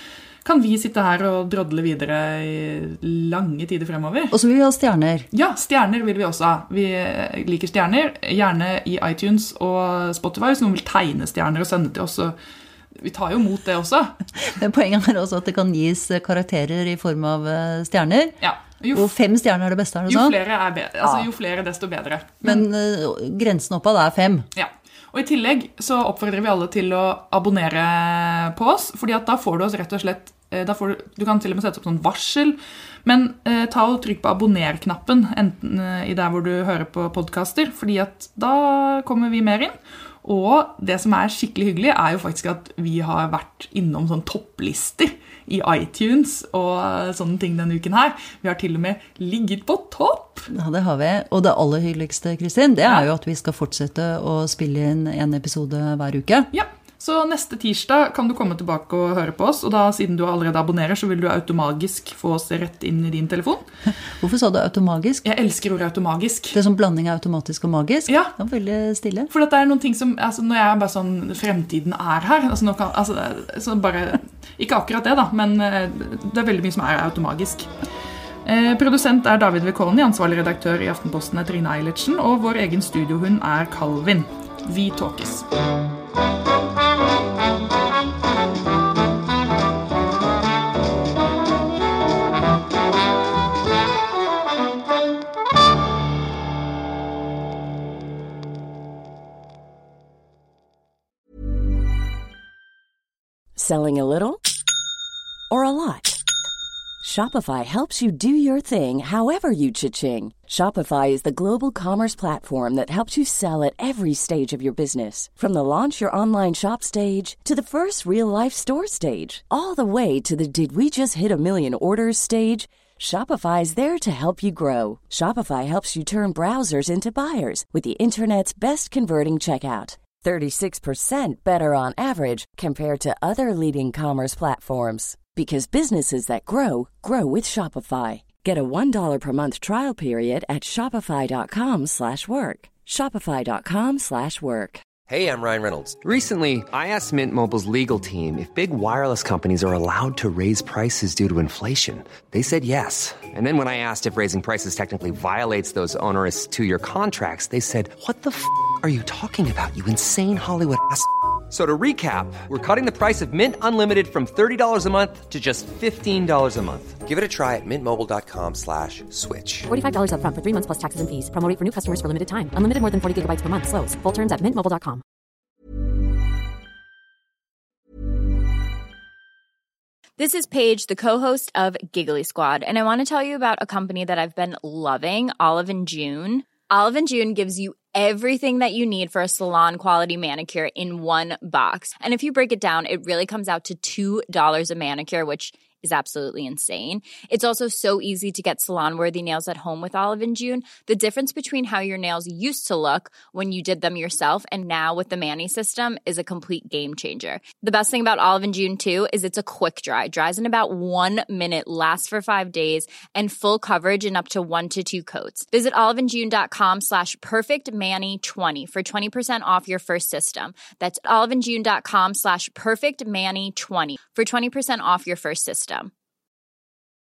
kan vi sitte her og drodle videre i lange tider fremover. Og så vil vi ha stjerner. Ja, stjerner vil vi også ha. Vi liker stjerner, gjerne i iTunes og Spotify, hvis noen vil tegne stjerner og sende til oss. Så vi tar jo mot det også. Men poenget er også at det kan gis karakterer i form av eh, stjerner. Ja, jo, Og fem stjerner er det beste, er det jo sånn? flere, er bedre. Altså, Ja. jo flere, desto bedre. Men uh, grensen oppad er fem. Ja. Og I tillegg så oppfordrer vi alle til å abonnere på oss, fordi at da får du oss rett og slett eh, da får du, du kan til og med sette opp sånn varsel, men eh, ta og trykk på abonner-knappen enten eh, i der hvor du hører på podkaster, fordi at da kommer vi mer inn. Og det som er skikkelig hyggelig, er jo faktisk at vi har vært innom sånn topplister i iTunes og sånne ting denne uken her. Vi har til og med ligget på topp! Ja, det har vi. Og det aller hyggeligste, Kristin, det er jo at vi skal fortsette å spille inn en episode hver uke. Ja, så neste tirsdag kan du komme tilbake og høre på oss, og da siden du allerede abonnerer, så vil du automagisk få oss rett inn i din telefon. Hvorfor sa du automagisk? Jeg elsker ordet automagisk. Det er sånn blanding av automatisk og magisk? Ja. Det var veldig stille. For det er noen ting som, altså Når jeg er bare sånn Fremtiden er her. altså nå kan, altså, så bare, Ikke akkurat det, da, men eh, det er veldig mye som er automagisk. Eh, produsent er David Vekoni, ansvarlig redaktør i Aftenposten er Trine Eilertsen, og vår egen studiohund er Calvin. Vi tåkes. Selling a little or a lot? Shopify helps you do your thing however you cha-ching. Shopify is the global commerce platform that helps you sell at every stage of your business. From the launch your online shop stage to the first real life store stage, all the way to the did we just hit a million orders stage. Shopify is there to help you grow. Shopify helps you turn browsers into buyers with the internet's best converting checkout. 36% better on average compared to other leading commerce platforms because businesses that grow grow with Shopify. Get a $1 per month trial period at shopify.com/work. shopify.com/work. Hey, I'm Ryan Reynolds. Recently, I asked Mint Mobile's legal team if big wireless companies are allowed to raise prices due to inflation. They said yes. And then when I asked if raising prices technically violates those onerous 2-year contracts, they said, "What the f*** are you talking about? You insane Hollywood ass." So to recap, we're cutting the price of Mint Unlimited from $30 a month to just $15 a month. Give it a try at mintmobile.com slash switch. $45 upfront for three months plus taxes and fees. Promo for new customers for limited time. Unlimited more than 40 gigabytes per month. Slows. Full terms at mintmobile.com. This is Paige, the co-host of Giggly Squad, and I want to tell you about a company that I've been loving, Olive and June. Olive and June gives you everything that you need for a salon quality manicure in one box. And if you break it down, it really comes out to $2 a manicure, which is absolutely insane. It's also so easy to get salon worthy nails at home with Olive and June. The difference between how your nails used to look when you did them yourself and now with the Manny system is a complete game changer. The best thing about Olive and June too is it's a quick dry, dries in about one minute, lasts for five days, and full coverage in up to one to two coats. Visit oliveandjune.com slash perfect Mani 20 for 20% off your first system. That's oliveandjune.com slash perfect Mani 20 for 20% off your first system.